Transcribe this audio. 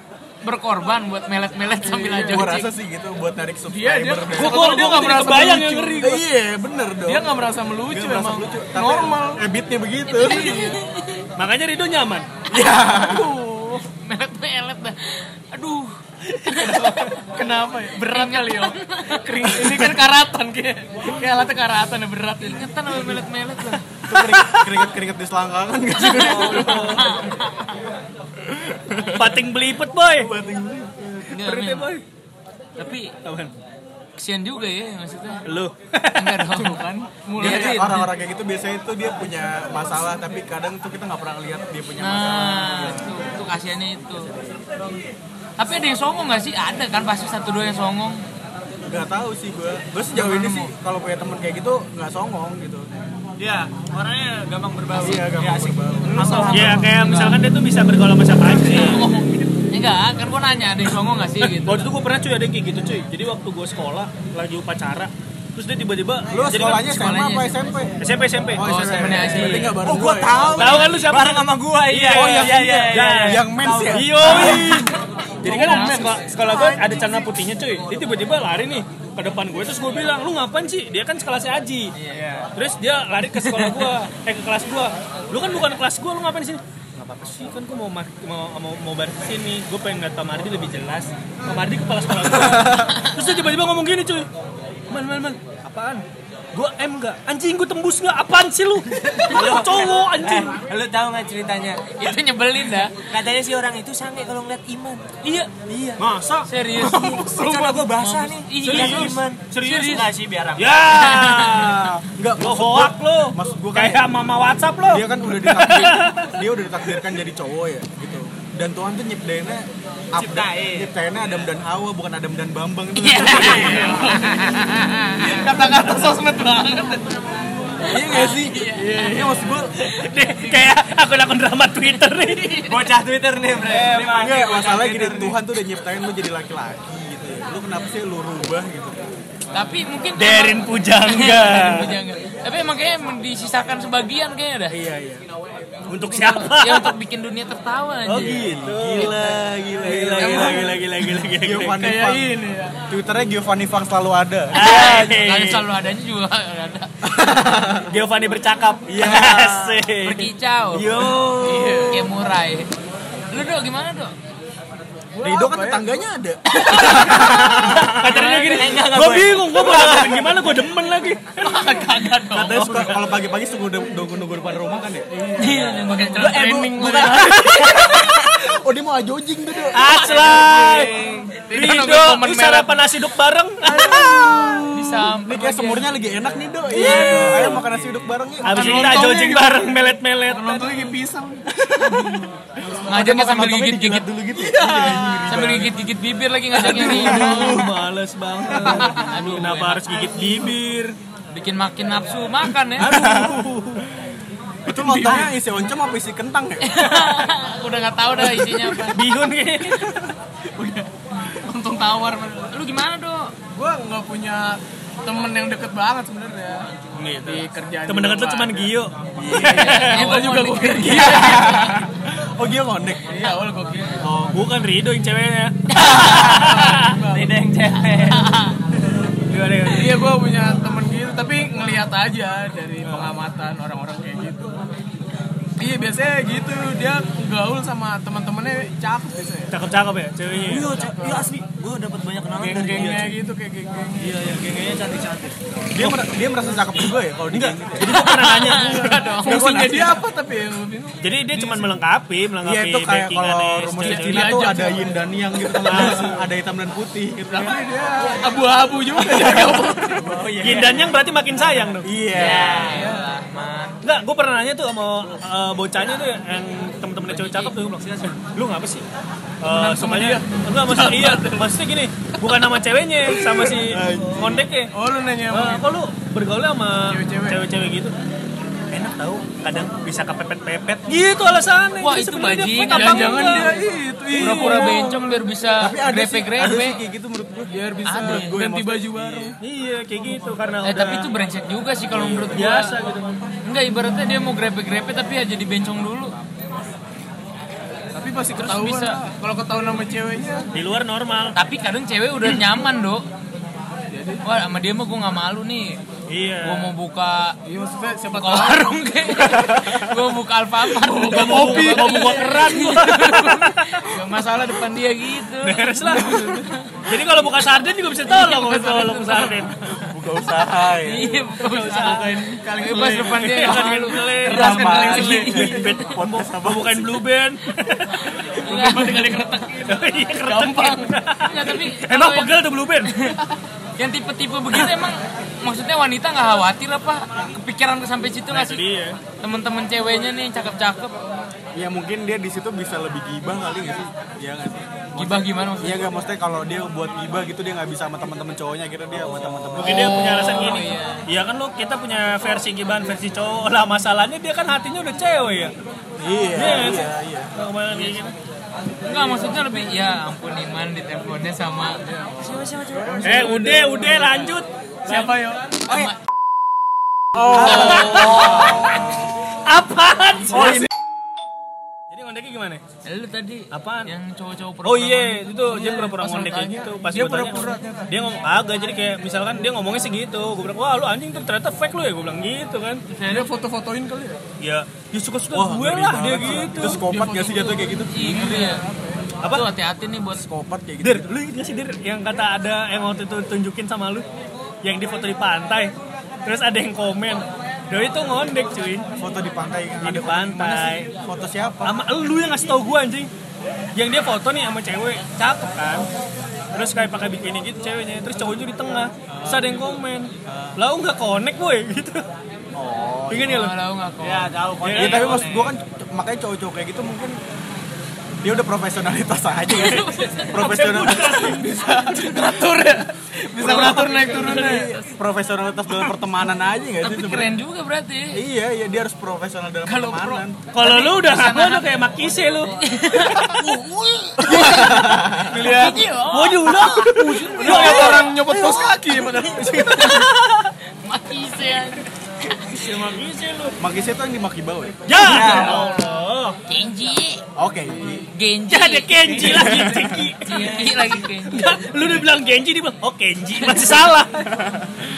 berkorban buat melet-melet sambil Iya. aja Gue rasa sih gitu buat narik dia dia subscriber deh. gua gua gua nggak merasa kebayang melucu. yang ngeri. Iya, bener dong dia nggak merasa melucu Dia merasa emang lucu, tapi normal Ebitnya begitu Makanya Rido nyaman. Iya melet-melet dah. Aduh, kenapa ya berat kali ya kering ini kan karatan kayak kayak alatnya karatan ya berat ini ingetan sama melet-melet lah. Itu keringet- keringet-keringet di selangkangan gak sih? Pating belipet, Boy. Iya, Enggak, Perutnya, memang. Boy. Tapi Apaan? kesian juga ya maksudnya. Lu. Enggak dong, kan. bukan. Mulai Iya, orang-orang kayak gitu biasanya itu dia punya masalah tapi kadang tuh kita nggak pernah lihat dia punya masalah. Nah, itu, itu kasihannya itu. Tapi ada yang songong gak sih? Ada kan pasti satu dua yang songong. Gak tahu sih gue. Gue sejauh ini sih kalau punya temen kayak gitu nggak songong gitu. Iya, orangnya gampang berbau. Iya, gak mau berbau. Ya kayak misalkan dia tuh bisa bergaul sama siapa aja. Ngomong. Enggak, kan gua nanya ada yang songong gak sih gitu. Waktu itu gue pernah cuy ada yang kayak gitu cuy. Jadi waktu gue sekolah lagi upacara, terus dia tiba-tiba Lu jadi kan sekolahnya SMA sekolahnya apa sih. SMP? SMP SMP. Oh, Oh, SMP. sebenarnya sih. Berarti nggak bareng Oh, gua gua ya? tahu. Tahu kan lu siapa? Bareng sama gua, iya. Oh, yang iya, iya, iya. Yang men sih. ya? Iya. Jadi kan sekolah, sekolah gue ada celana putihnya cuy. Dia tiba-tiba lari nih ke depan gue terus gue bilang lu ngapain sih dia kan sekelasnya Aji terus dia lari ke sekolah gue eh ke kelas gue lu kan bukan kelas gue lu ngapain di sini nggak apa-apa sih kan gue mau mar- mau mau mau balik ke sini gue pengen ngeliat Pak Mardi lebih jelas Pak Mardi kepala sekolah gue terus dia tiba-tiba ngomong gini cuy man man man apaan gue M nggak anjing gue tembus nggak apaan sih lu lu cowok anjing Eh, lu tahu nggak ceritanya? Itu nyebelin dah. Katanya si orang itu sange kalau ngeliat iman. iya iya masa Serius. Karena gua kan basah nih. Serius? Ngeliat iman. Serius? Nggak sih biar apa? Ya. Nggak, Lo hoak lo. Maksud gua kan- kayak mama WhatsApp lo. Dia kan udah ditakdir, dia udah ditakdirkan jadi cowok ya gitu. Dan Tuhan tuh nyiptainnya apa? Ciptain. Nyiptainnya Adam dan Hawa bukan Adam dan Bambang itu. Iya. kata-kata sosmed banget Iya gak sih? Iya. Iya maksud gue Dia kayak akun-akun drama Twitter nih. Eh, Bocah Twitter nih, Bre. Dia pakai Enggak, bocah masalahnya gini Twitter nih. Tuhan tuh udah nyiptain lu jadi laki-laki gitu ya. Lu kenapa sih lu rubah gitu? Tapi mungkin Derin Pujangga. Pujangga. Tapi emang kayaknya emang disisakan sebagian kayaknya dah. Iya iya. Untuk siapa? Ya untuk bikin dunia tertawa aja. Oh gitu. Gila, gila, gila, Gila gila gila gila gila. iya. gila. Ya, Giovanni Fang. ini ya Twitternya Giovanni Fang selalu ada. Kalau Hai. selalu adanya juga nggak ada. Giovanni bercakap. Iya. Berkicau. Iya, Yo. Kayak murai. Lu dok gimana dok? Rido kan tetangganya ada. Katanya gini, Enggak, enggak, gue Boy. bingung, gue mau gimana, gue demen lagi. Kagak dong. Katanya suka kalau pagi-pagi suka nunggu-nunggu depan rumah kan ya. Iya, yang pakai celana Eh, ya. training. Oh dia mau ajojing tuh. Iya. Aslay. Dia Rido, nungguin momen lu merah. sarapan nasi uduk bareng. Bisa. Ini kayak semurnya lagi enak nih do. Iya. Ayo makan nasi uduk bareng yuk. Abis ini kita jojeng bareng, melet-melet. Nonton lagi pisang. Ngajaknya sambil Nontonnya gigit-gigit dijilat dulu gitu. Iya. sambil gigit-gigit bibir lagi ngajaknya nih. Aduh, males banget. Aduh, Kenapa harus gigit bibir? Bikin makin nafsu makan ya. Itu lontongnya isi oncom apa isi kentang ya? Udah nggak tahu dah isinya apa. Bihun kayaknya. Untung tawar. Lu gimana, Iya, Dok? Gue nggak punya temen yang deket banget sebenarnya. Gitu. Di kerjaan. Temen juga kan. deket lu Iya, nggak cuman ada. Gio. Awal juga lu Iya, Oh dia ngondek. Iya, awal gue kira. Oh, bukan Rido yang ceweknya. Tidak yang cewek. Gimana ya? Iya, gue punya temen gitu, tapi ngelihat aja dari pengamatan orang-orang kayak gitu. Iya biasanya gitu dia gaul sama teman-temannya cakep biasanya. Cakep-cakep ya ceweknya. ya? Iya, cak- iya asli. Gue dapat banyak kenalan dari dia. Geng-gengnya cuy. gitu kayak geng-geng. Iya, iya, gengnya cantik-cantik. Dia mer- dia merasa cakep juga ya kalau dia gitu. Jadi gua pernah nanya. Fungsinya dia apa tapi yang gue bingung. Jadi dia cuman melengkapi, melengkapi Iya itu kayak backingannya ya, kalau rumus cewek-cewek. Cina tuh Diajak ada yin dan yang gitu sama ada hitam dan putih gitu. Tapi dia abu-abu juga jaga putih. Yin dan yang berarti makin sayang dong. Iya. Enggak, gue pernah nanya tuh sama eh, bocahnya tuh yang temen-temennya cewek cakep tuh gue bilang, "Sis, lu ngapa sih? Eh, sama dia? Enggak, maksudnya iya, maksudnya gini, bukan nama ceweknya, sama si konteknya. Oh lu nanya Eh, kok lu bergaul sama Cewek-cewek. cewek-cewek gitu? Enak tau, kadang bisa kepepet-pepet. Gitu alasannya. Wah, Jadi itu sebenarnya dia bajingan. fake apa jangan enggak? dia itu iya. pura-pura bencong biar bisa Tapi ada sih, ada sih grepe-grepe. kayak gitu menurut gue. biar bisa Ada. ganti baju bareng. Iya, kayak gitu karena Eh udah tapi itu brengsek juga sih kalau menurut gua. biasa gitu. Enggak ibaratnya dia mau grepe-grepe tapi ya jadi bencong dulu. Tapi pasti Terus ketahuan bisa. lah. Kalau ketahuan sama ceweknya Di luar normal. Tapi kadang cewek udah nyaman, Dok. Wah, sama dia mah gua nggak malu nih. Gua Iya. mau buka Iya maksudnya siapa buka warung kayak. gua buka Alfamart, buka Kopi, mau buka keran gua. Gak masalah depan dia gitu. Beres lah. Jadi kalau buka sarden juga bisa tolong, kalau tolong sarden. Buka usaha ya. Iya, buka usaha. kaleng Bebas sele. depan dia Kan nggak dengan malu. sele. Keras kan Sama dengan lagi. Iya. Band- Mau bukain blue band. Tinggal Iya, keretek. Gampang. Ya, tapi Emang kalau yang- pegel tuh blue band. yang tipe-tipe begitu emang maksudnya wanita nggak khawatir apa kepikiran ke sampai situ nggak Itu sih dia. temen-temen ceweknya nih cakep-cakep Ya mungkin dia di situ bisa lebih gibah kali nggak sih? Iya nggak sih? gibah gimana maksudnya Iya nggak maksudnya kalau dia buat gibah gitu dia nggak bisa sama teman-teman cowoknya gitu dia sama teman-teman. Mungkin dia punya alasan gini. iya. Ya kan lo kita punya versi gibahan versi cowok lah masalahnya dia kan hatinya udah cewek ya. Iya. iya, iya. enggak maksudnya lebih ya ampun iman diteleponnya sama Eh, udah, udah lanjut. Oh, iya. Siapa yo? Apaan sih? Jadi ngondeknya gimana? Eh, lu tadi Apaan? yang Oh cowok-cowok pura-pura iya, itu dia pura-pura ngondek kayak gitu. Pas dia pura-pura. Dia ngomong agak jadi kayak misalkan dia ngomongnya segitu. Gue bilang, "Wah, lu anjing tuh ternyata fake lu ya." Gue bilang gitu kan. Dia foto-fotoin kali ya. Ya, ya Oh, suka-suka gue lah dia gitu. Terus kopat nggak sih jatuh kayak gitu? Ih, ngeri ya Apa? Tuh, hati-hati nih buat Kopat kayak gitu. Dir, lu inget gak sih Dir yang kata ada yang waktu itu tunjukin sama lu yang di foto di pantai terus ada yang komen Doi itu ngondek cuy Foto di pantai kan di ada pantai foto siapa? sama lu yang ngasih tau gue anjing yang dia foto nih sama cewek cakep kan terus kayak pakai bikini gitu ceweknya terus cowoknya di tengah terus ada yang komen lau nggak connect boy gitu oh, ingat nggak lu kalau nggak kok ya tahu Iya tapi maksud gue kan makanya cowok-cowok kayak gitu mungkin dia udah profesionalitas aja ya. Profesional Ngatur ya. Bisa ngatur naik turunnya. Iya, profesionalitas dalam pertemanan aja nggak sih? tapi sebenarnya? keren juga berarti Iya, iya dia harus profesional dalam Kalau pro- pertemanan. kalau lu udah ngaku udah kayak makise lu Lihat. Iya, Waduh, waduh lu Ya. Lu kayak orang nyopot kos kaki ya padahal. mati saya. makise lu Makisnya tuh yang di Makibau ya? ya Allah Genji, Oke. Genji. Ya ada Kenji lagi Ciki. Genji lagi Genji. Nggak, Lu udah bilang Kenji dia bilang oh Kenji masih salah.